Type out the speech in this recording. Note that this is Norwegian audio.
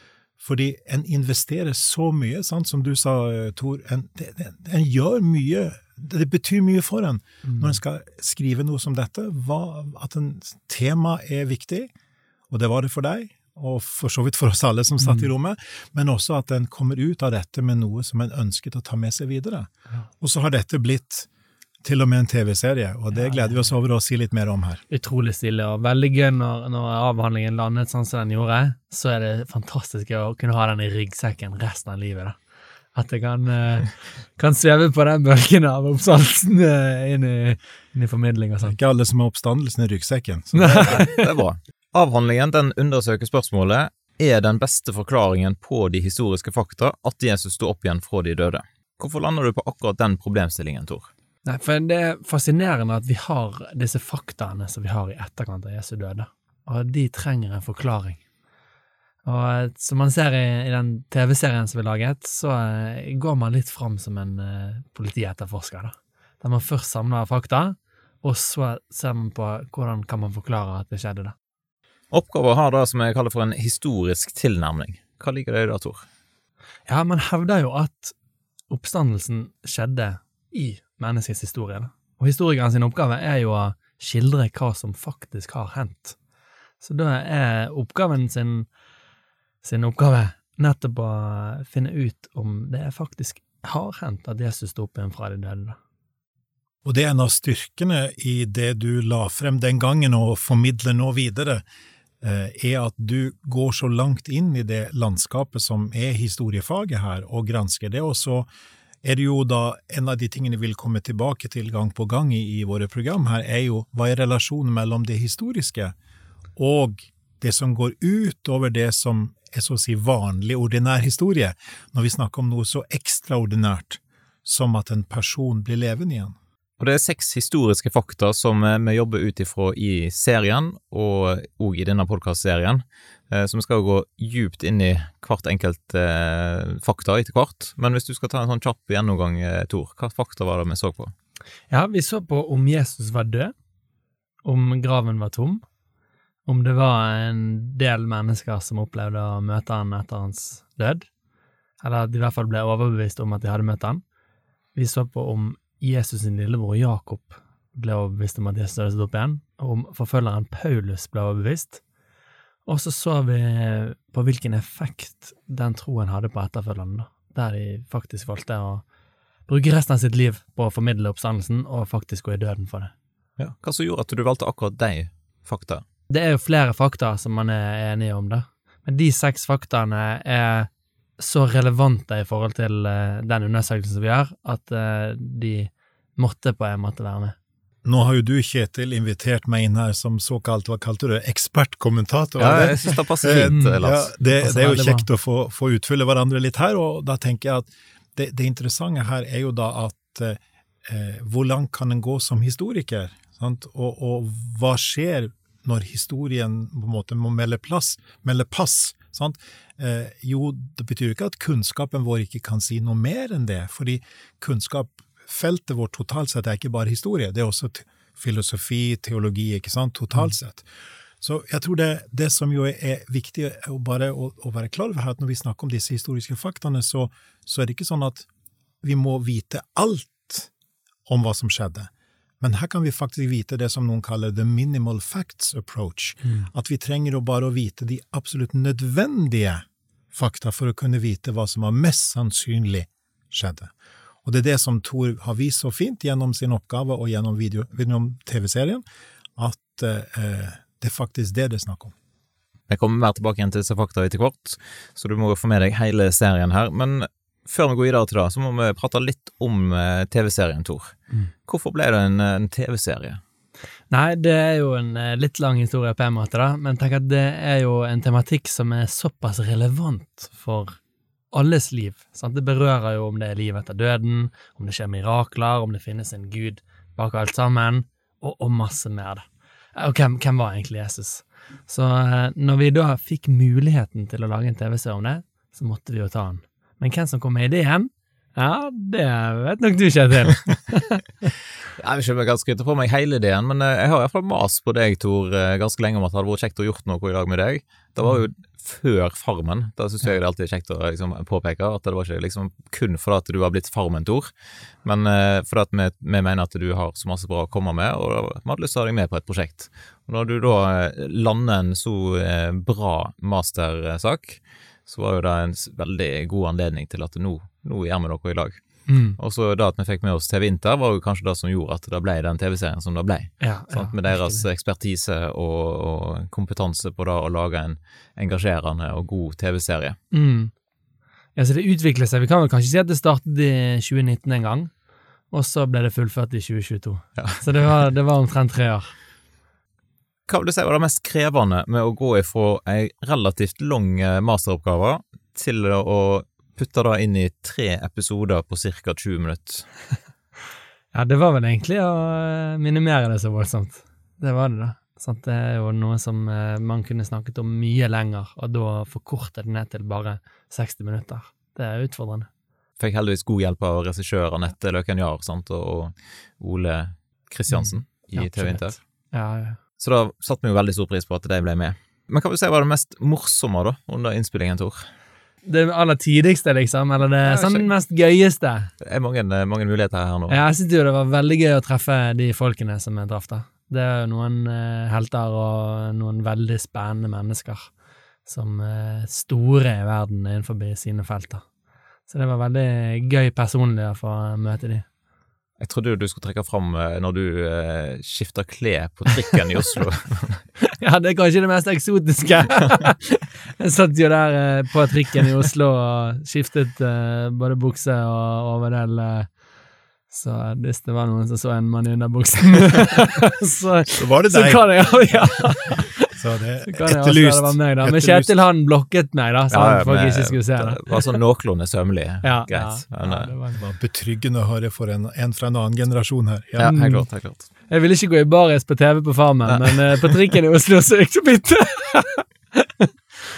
Fordi en investerer så mye, sant, som du sa, Tor. En, det, en gjør mye. Det, det betyr mye for en når en skal skrive noe som dette. Hva, at en tema er viktig, og det var det for deg, og for så vidt for oss alle som satt i rommet, men også at en kommer ut av dette med noe som en ønsket å ta med seg videre. Og så har dette blitt til og med en TV-serie, og det gleder vi oss over å si litt mer om her. Utrolig stilig, og veldig gøy når, når avhandlingen landet sånn som den gjorde. Så er det fantastisk å kunne ha den i ryggsekken resten av livet. da. At jeg kan, eh, kan sveve på den bølgen av oppstandelsen eh, inn, i- inn i formidling og sånn. Ikke alle som har oppstandelsen i ryggsekken. Så det, det er bra. Avhandlingen den undersøker spørsmålet er den beste forklaringen på de historiske fakta at Jesus sto opp igjen fra de døde. Hvorfor lander du på akkurat den problemstillingen, Tor? Nei, for det er fascinerende at vi har disse faktaene som vi har i etterkant av Jesu døde, og de trenger en forklaring. Og som man ser i, i den TV-serien som vi laget, så eh, går man litt fram som en uh, politietterforsker, da. Der man først samler fakta, og så ser man på hvordan kan man forklare at det skjedde, da. Oppgaven har det som jeg kaller for en historisk tilnærming. Hva ligger det i det, Tor? Ja, man hevder jo at oppstandelsen skjedde i menneskets historie. Og historikeren sin oppgave er jo å skildre hva som faktisk har hendt. Så da er oppgaven sin, sin oppgave nettopp å finne ut om det faktisk har hendt at Jesus sto opp igjen fra de døde. Og det er en av styrkene i det du la frem den gangen og formidler nå videre, er at du går så langt inn i det landskapet som er historiefaget her, og gransker det. Og så er det jo da en av de tingene vi vil komme tilbake til gang på gang i, i våre program her, er jo hva er relasjonen mellom det historiske og det som går utover det som er så å si vanlig, ordinær historie, når vi snakker om noe så ekstraordinært som at en person blir levende igjen. Og Det er seks historiske fakta som eh, vi jobber ut ifra i serien, og òg i denne podkastserien. eh, Så vi skal gå djupt inn i hvert enkelt eh, fakta etter hvert. Men hvis du skal ta en sånn kjapp gjennomgang, Tor, hva fakta var det vi så på? Ja, vi så på om Jesus var død, om graven var tom, om det var en del mennesker som opplevde å møte han etter hans død, eller at de i hvert fall ble overbevist om at de hadde møtt han. Vi så på om Jesus sin lillebror Jakob ble overbevist om at Jesus hadde stått opp igjen, og om forfølgeren Paulus ble overbevist. Og så så vi på hvilken effekt den troen hadde på etterfølgerne, der de faktisk valgte å bruke resten av sitt liv på å formidle oppstandelsen, og faktisk gå i døden for det. Ja. Hva som gjorde at du valgte akkurat de fakta? Det er jo flere fakta som man er enige om, da. Men de seks faktaene er så relevante i forhold til eh, den undersøkelsen som vi gjør, at eh, de måtte på en måte være med. Nå har jo du, Kjetil, invitert meg inn her som såkalt, hva kalte du det, ekspertkommentator. Ja, jeg synes det passer fint, Eh, Lars. Ja, det, det er jo kjekt å få, få utfylle hverandre litt her, og da tenker jeg at det, det interessante her er jo da at eh, hvor langt kan en gå som historiker? Sant? Og, og hva skjer når historien på en måte må melde, plass, melde pass? Sant? Eh, jo, det betyr jo ikke at kunnskapen vår ikke kan si noe mer enn det, fordi kunnskapsfeltet vårt totalt sett er ikke bare historie, det er også filosofi, teologi, ikke sant, totalt sett. Så jeg tror det, det som jo er viktig å bare å, å være klar over her, at når vi snakker om disse historiske faktaene, så, så er det ikke sånn at vi må vite alt om hva som skjedde. Men her kan vi faktisk vite det som noen kaller the minimal facts approach. At vi trenger å bare å vite de absolutt nødvendige fakta for å kunne vite hva som var mest sannsynlig skjedde. Og det er det som Thor har vist så fint gjennom sin oppgave og gjennom, gjennom TV-serien, at eh, det er faktisk det det er snakk om. Vi kommer mer tilbake igjen til disse fakta etter hvert, så du må få med deg hele serien her. Men før vi går videre til det, så må vi prate litt om eh, TV-serien, Tor. Mm. Hvorfor ble det en, en TV-serie? Nei, det er jo en eh, litt lang historie på en måte, da, men tenk at det er jo en tematikk som er såpass relevant for alles liv. Sant? Det berører jo om det er liv etter døden, om det skjer mirakler, om det finnes en gud bak alt sammen, og, og masse mer. da. Og hvem, hvem var egentlig Jesus? Så eh, når vi da fikk muligheten til å lage en TV-serie om det, så måtte vi jo ta den. Men hvem som kom med ideen? Ja, det vet nok du, Kjetil. Jeg vil ikke om jeg kan skryte på meg hele ideen, men eh, jeg har i hvert fall mast på deg, Tor, eh, ganske lenge om at det hadde vært kjekt å gjort noe i dag med deg. Det var jo før Farmen. Da syns jeg det alltid er kjekt å liksom, påpeke at det var ikke liksom kun fordi du har blitt Farmen, Tor, men uh, fordi at vi, vi, mener at du har så masse bra å komme med, og vi hadde lyst til å ha deg med på et prosjekt. Og når du da eh, lander en så uh, bra mastersak, så var jo det en veldig god anledning til at nå, nå gjør vi noe i lag. Mm. Og så da at vi fikk med oss TV Inter, var jo kanskje det som gjorde at det ble den TV-serien som det ble. Ja, ja, Med deres ekspertise og, og kompetanse på det å lage en engasjerende og god TV-serie. Mm. Ja, så det utvikler seg. Vi kan vel kanskje si at det startet i 2019 en gang, og så ble det fullført i 2022. Ja. Så det var, det var omtrent tre år. Hva vil du si var det mest krevende med å gå ifra ei relativt lang eh, masteroppgave til å putte det inn i tre episoder på ca. 20 minutter? Ja, det var vel egentlig å eh, minimere det så voldsomt. Det var det, da. Sant? Det er jo noe som eh, man kunne snakket om mye lenger, og da forkorte det ned til bare 60 minutter. Det er utfordrende. Fikk heldigvis god hjelp av regissør Anette Løken Jahr og Ole Kristiansen Ja, i TV Inter. Ja, ja. Så da satte vi jo veldig stor pris på at de ble med. Men hva vil du si var det mest morsomme da, under innspillingen, Tor? Det aller tidligste, liksom, eller det sånn mest gøyeste. Det er mange, mange muligheter her nå. Ja, jeg syntes jo det var veldig gøy å treffe de folkene som jeg traff da. Det er jo noen eh, helter og noen veldig spennende mennesker som er store i verden innenfor sine felter. Så det var veldig gøy personlig å få møte de. Jeg trodde du skulle trekke fram eh, når du eh, skifta klær på trikken i Oslo. Ja, det er kanskje det mest eksotiske. jeg satt jo der eh, på trikken i Oslo og skiftet eh, både bukse og overdel. eh, så hvis det var noen som så en mann i underbuksen, så, Så var det så deg! kan jeg ja, Så det er det etterlyst. var meg, da. Men. Kjetil han blokket meg, da, så Ja, han folk ikke skulle se det. Det var sånn noenlunde sømmelig. Ja, Greit. Ja, Men, ja, det var... Det var betryggende å høre for en, en fra en annen generasjon her. ja, Ja. helt klart. helt klart. Jeg ville ikke gå i baris på TV på Farmen, men uh, på trikken i Oslo så gikk det bitte.